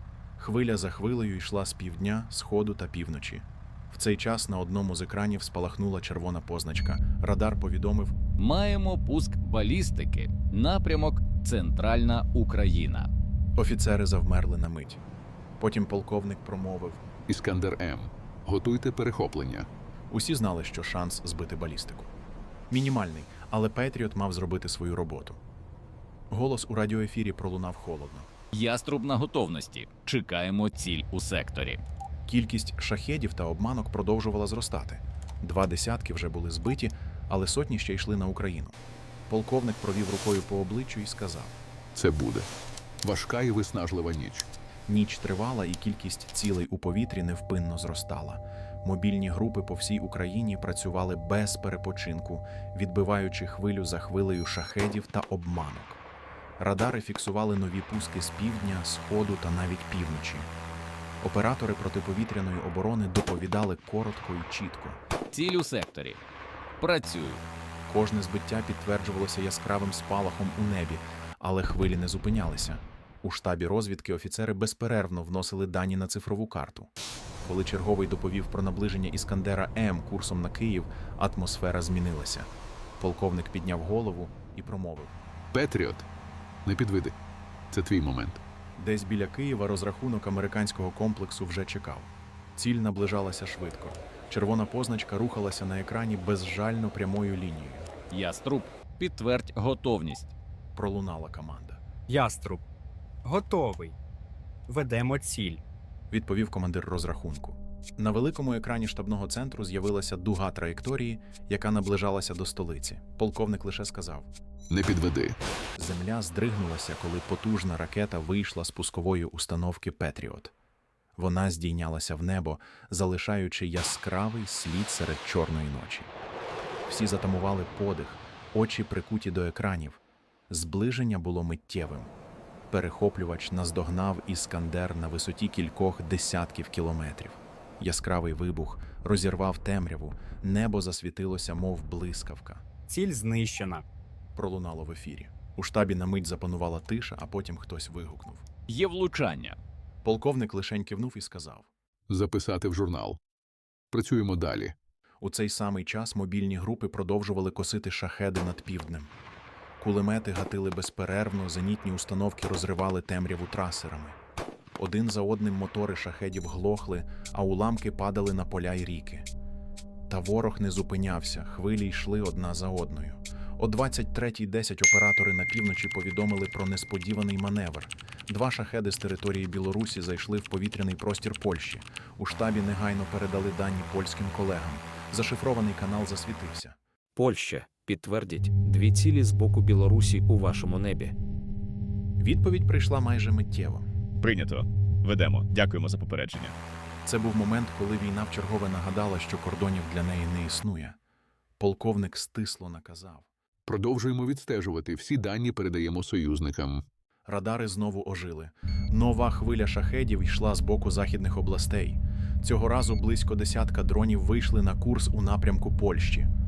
Хвиля за хвилею йшла з півдня, сходу та півночі. В цей час на одному з екранів спалахнула червона позначка. Радар повідомив, Маємо пуск балістики. Напрямок Центральна Україна. офіцери завмерли на мить. Потім полковник промовив. Іскандер М. Готуйте перехоплення. Усі знали, що шанс збити балістику. Мінімальний, але Петріот мав зробити свою роботу. Голос у радіоефірі пролунав холодно. Яструб на готовності. Чекаємо ціль у секторі. Кількість шахедів та обманок продовжувала зростати. Два десятки вже були збиті, але сотні ще йшли на Україну. Полковник провів рукою по обличчю і сказав: Це буде. Важка і виснажлива ніч. ніч тривала, і кількість цілей у повітрі невпинно зростала. Мобільні групи по всій Україні працювали без перепочинку, відбиваючи хвилю за хвилею шахедів та обманок. Радари фіксували нові пуски з півдня, сходу та навіть півночі. Оператори протиповітряної оборони доповідали коротко і чітко. Ціль у секторі. Працюю. Кожне збиття підтверджувалося яскравим спалахом у небі, але хвилі не зупинялися. У штабі розвідки офіцери безперервно вносили дані на цифрову карту. Коли черговий доповів про наближення Іскандера М курсом на Київ, атмосфера змінилася. Полковник підняв голову і промовив: Петріот, не підведи. Це твій момент. Десь біля Києва розрахунок американського комплексу вже чекав. Ціль наближалася швидко. Червона позначка рухалася на екрані безжально прямою лінією. Яструб. Підтвердь готовність. Пролунала команда. Яструб. Готовий. Ведемо ціль. відповів командир розрахунку. На великому екрані штабного центру з'явилася дуга траєкторії, яка наближалася до столиці. Полковник лише сказав: Не підведи. Земля здригнулася, коли потужна ракета вийшла з пускової установки Петріот. Вона здійнялася в небо, залишаючи яскравий слід серед чорної ночі. Всі затамували подих, очі прикуті до екранів. Зближення було миттєвим. Перехоплювач наздогнав іскандер на висоті кількох десятків кілометрів. Яскравий вибух розірвав темряву, небо засвітилося, мов блискавка. Ціль знищена. Пролунало в ефірі. У штабі на мить запанувала тиша, а потім хтось вигукнув. Є влучання. Полковник лишень кивнув і сказав: Записати в журнал. Працюємо далі. у цей самий час мобільні групи продовжували косити шахеди над півднем. Кулемети гатили безперервно, зенітні установки розривали темряву трасерами. Один за одним мотори шахедів глохли, а уламки падали на поля й ріки. Та ворог не зупинявся, хвилі йшли одна за одною. О 23.10 оператори на півночі повідомили про несподіваний маневр. Два шахеди з території Білорусі зайшли в повітряний простір Польщі. У штабі негайно передали дані польським колегам. Зашифрований канал засвітився. Польща. Підтвердіть дві цілі з боку Білорусі у вашому небі. Відповідь прийшла майже миттєво. Прийнято. Ведемо. Дякуємо за попередження. Це був момент, коли війна вчергове нагадала, що кордонів для неї не існує. Полковник стисло наказав. Продовжуємо відстежувати. Всі дані передаємо союзникам. Радари знову ожили. Нова хвиля шахедів йшла з боку західних областей. Цього разу близько десятка дронів вийшли на курс у напрямку Польщі.